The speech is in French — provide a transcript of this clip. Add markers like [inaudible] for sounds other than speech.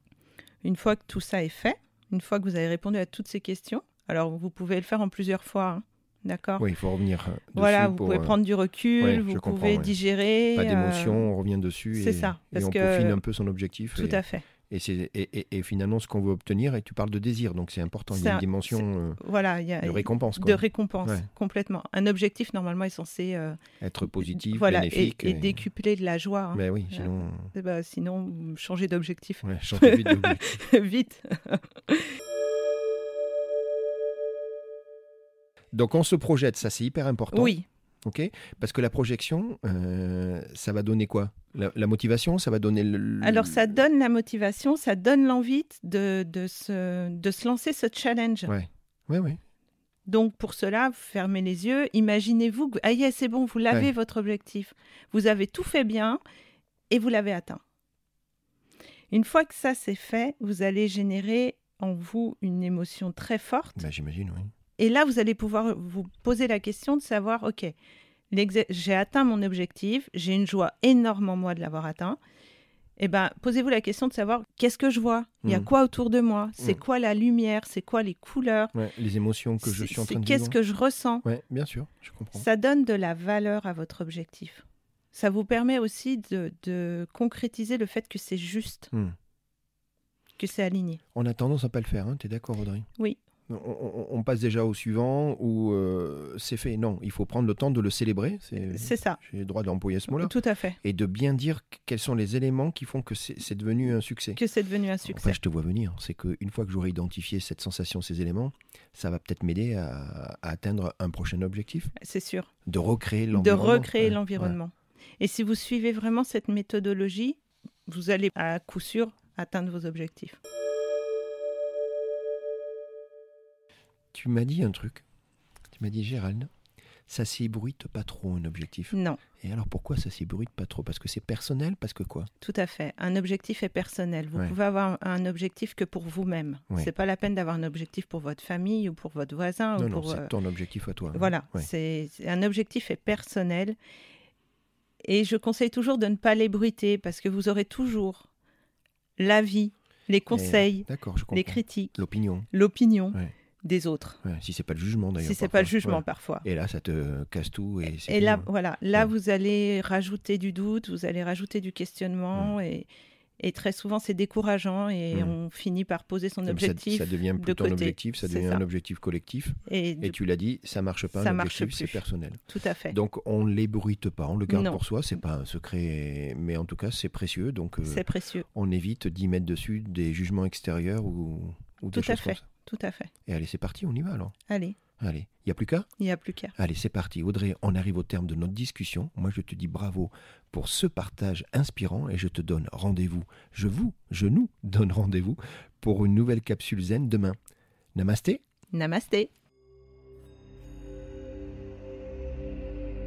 Une fois que tout ça est fait, une fois que vous avez répondu à toutes ces questions, alors vous pouvez le faire en plusieurs fois, hein, d'accord Oui, il faut revenir. euh, dessus Voilà, vous pour, pouvez euh, prendre du recul, ouais, je vous comprends, pouvez ouais. digérer. Pas euh, d'émotion, on revient dessus. c'est et- ça, Et parce on que- peaufine un peu son objectif. tout et- à fait. Et, c'est- et- et- et finalement, ce qu'on veut obtenir, et tu parles de désir, donc c'est important. Il y C'est a un- une dimension euh, Voilà, il y a de récompense, quoi. de récompense, Ouais. complètement. Un objectif normalement est censé euh, être positif, voilà, et, bénéfique. et décupler de la joie. hein. Mais oui, Ouais. sinon, Eh ben, sinon, changer d'objectif ouais, [laughs] changer vite de but. vite. Donc on se projette, ça c'est hyper important. Oui, ok Parce que la projection, euh, ça va donner quoi la, la motivation, ça va donner le. le- alors ça donne la motivation, ça donne l'envie de, de, se, de se lancer ce challenge. Ouais. Ouais, ouais. Donc pour cela, vous fermez les yeux, imaginez-vous que, ah yes, c'est bon, vous l'avez Ouais. votre objectif. Vous avez tout fait bien et vous l'avez atteint. Une fois que ça c'est fait, vous allez générer en vous une émotion très forte. Bah, J'imagine, oui. Et là, vous allez pouvoir vous poser la question de savoir, OK, l'exé- j'ai atteint mon objectif, j'ai une joie énorme en moi de l'avoir atteint. Eh ben, posez-vous la question de savoir qu'est-ce que je vois Il y a Mhm. quoi autour de moi C'est Mhm. quoi la lumière C'est quoi les couleurs Ouais, les émotions que je C'est- suis en c'est train de Qu'est-ce vivre. que je ressens Ouais, bien sûr, je comprends. Ça donne de la valeur à votre objectif. Ça Hmm. vous permet aussi de, de concrétiser le fait que c'est juste, Mhm. que c'est aligné. On a tendance à pas le faire, hein, tu es d'accord Audrey Oui. On, on- on passe déjà au suivant ou euh, c'est fait. Non, il faut prendre le temps de le célébrer. c'est- C'est ça. J'ai le droit d'employer ce mot-là. Tout à fait. Et de bien dire qu- quels sont les éléments qui font que c'est c'est devenu un succès. Que c'est devenu un En succès. fait, je te vois venir. C'est qu'une fois que j'aurai identifié cette sensation, ces éléments, ça va peut-être m'aider à, à atteindre un prochain objectif, C'est sûr. de recréer de l'environnement. recréer Ouais, l'environnement. Et si vous suivez vraiment cette méthodologie, vous allez à coup sûr atteindre vos objectifs. ouais. Tu m'as dit un truc. Tu m'as dit, Gérald, ça s'ébruite pas trop un objectif. Non, Et alors pourquoi ça s'ébruite pas trop Parce que c'est personnel Parce que quoi tout à fait. Un objectif est personnel. Vous Ouais. pouvez avoir un objectif que pour vous-même. Ouais. C'est pas la peine d'avoir un objectif pour votre famille ou pour votre voisin Non, ou non, pour. c'est euh, ton objectif à toi. hein. Voilà, Ouais. c'est c'est- un objectif est personnel. Et je conseille toujours de ne pas l'ébruiter parce que vous aurez toujours l'avis, les conseils, euh, D'accord, je comprends. les critiques, L'opinion. l'opinion Ouais. des autres. Ouais, si c'est pas le jugement d'ailleurs. si c'est pas le parfois. jugement Ouais. parfois. Et là, ça te casse tout. Et, c'est Et là, fini. hein. voilà, là Ouais. vous allez rajouter du doute, vous allez rajouter du questionnement et, et très souvent c'est décourageant et Mm. on finit par poser son Ça- objectif ça, devient plus de ton côté. objectif, ça C'est devient ça. un objectif collectif. et, Et du- tu l'as dit, ça marche pas, Ça un marche objectif, c'est plus. personnel. tout à fait. Donc on ne l'ébruite pas, on le garde Non. pour soi, c'est pas un secret, mais en tout cas c'est précieux, donc euh, c'est précieux, on évite d'y mettre dessus des jugements extérieurs ou, ou des Tout à choses comme fait. ça. tout à fait. Et allez, c'est parti, on y va alors. Allez, Allez, il n'y a plus qu'à il n'y a plus qu'à. Allez, c'est parti. Audrey, on arrive au terme de notre discussion. Moi, je te dis bravo pour ce partage inspirant et je te donne rendez-vous. Je vous, je nous donne rendez-vous pour une nouvelle capsule zen demain. Namasté Namasté.